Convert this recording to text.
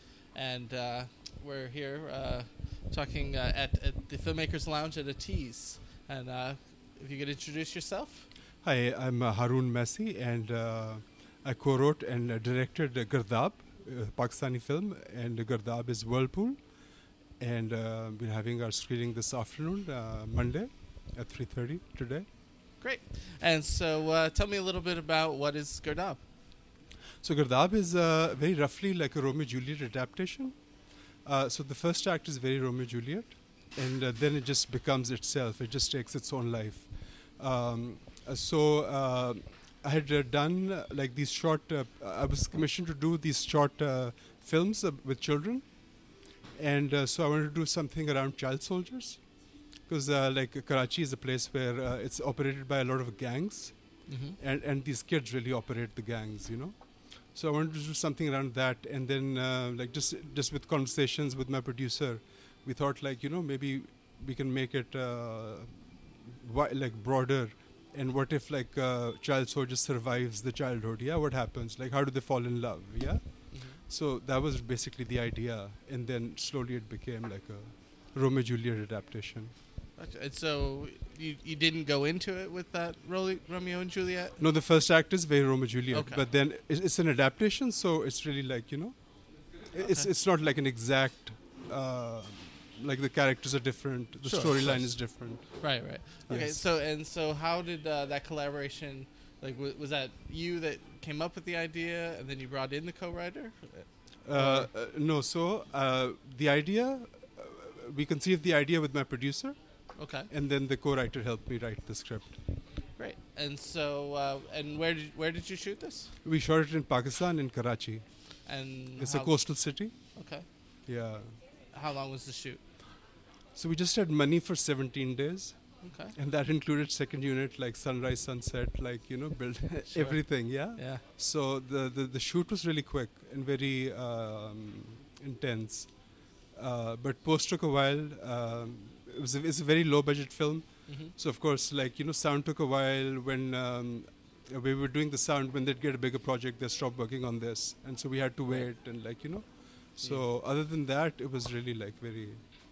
and uh, we're here uh, talking uh, at, at the Filmmakers Lounge at a tease. And uh, if you could introduce yourself, Hi, I'm uh, Haroon Messi, and uh, I co wrote and uh, directed uh, Gardab, uh, Pakistani film, and Gardab is Whirlpool. And uh, we're having our screening this afternoon, uh, Monday at 3.30 today. great. And so uh, tell me a little bit about what is Gurdab. So Gardab is uh, very roughly like a Romeo and Juliet adaptation. Uh, so the first act is very Romeo and Juliet, and uh, then it just becomes itself. It just takes its own life. Um, uh, so uh, I had uh, done uh, like these short. Uh, I was commissioned to do these short uh, films uh, with children, and uh, so I wanted to do something around child soldiers, because uh, like Karachi is a place where uh, it's operated by a lot of gangs Mm-hmm. and and these kids really operate the gangs you know so i wanted to do something around that and then uh, like just just with conversations with my producer we thought like you know maybe we can make it uh, wi- like broader and what if like uh, child soldier survives the childhood yeah what happens like how do they fall in love yeah so that was basically the idea and then slowly it became like a romeo and juliet adaptation And so you, you didn't go into it with that Role- Romeo and Juliet. No, the first act is very Romeo and Juliet, Okay. but then it's, it's an adaptation, so it's really like you know, i- it's Okay. it's not like an exact, uh, like the characters are different, the Sure, storyline yes. is different. Right, right. Okay, Yes. so and so, how did uh, that collaboration? Like, w- was that you that came up with the idea, and then you brought in the co-writer? Uh, uh, no, so uh, the idea, uh, we conceived the idea with my producer, Okay, and then the co-writer helped me write the script. great. And so, uh, and where did where did you shoot this? We shot it in Pakistan in Karachi. And It's how, a coastal city. Okay, Yeah. how long was the shoot? So we just had money for 17 days. Okay, And that included second unit, like sunrise, sunset, like, you know, build Sure. everything, yeah? yeah, So the, the, the shoot was really quick and very um, intense. Uh, but post took a while. Um, it was a, it's a very low budget film. hmm So, of course, like, you know, sound took a while when um, we were doing the sound. When they'd get a bigger project, they stopped working on this. And so we had to Right. wait and, like, you know. So, other than that, it was really like very.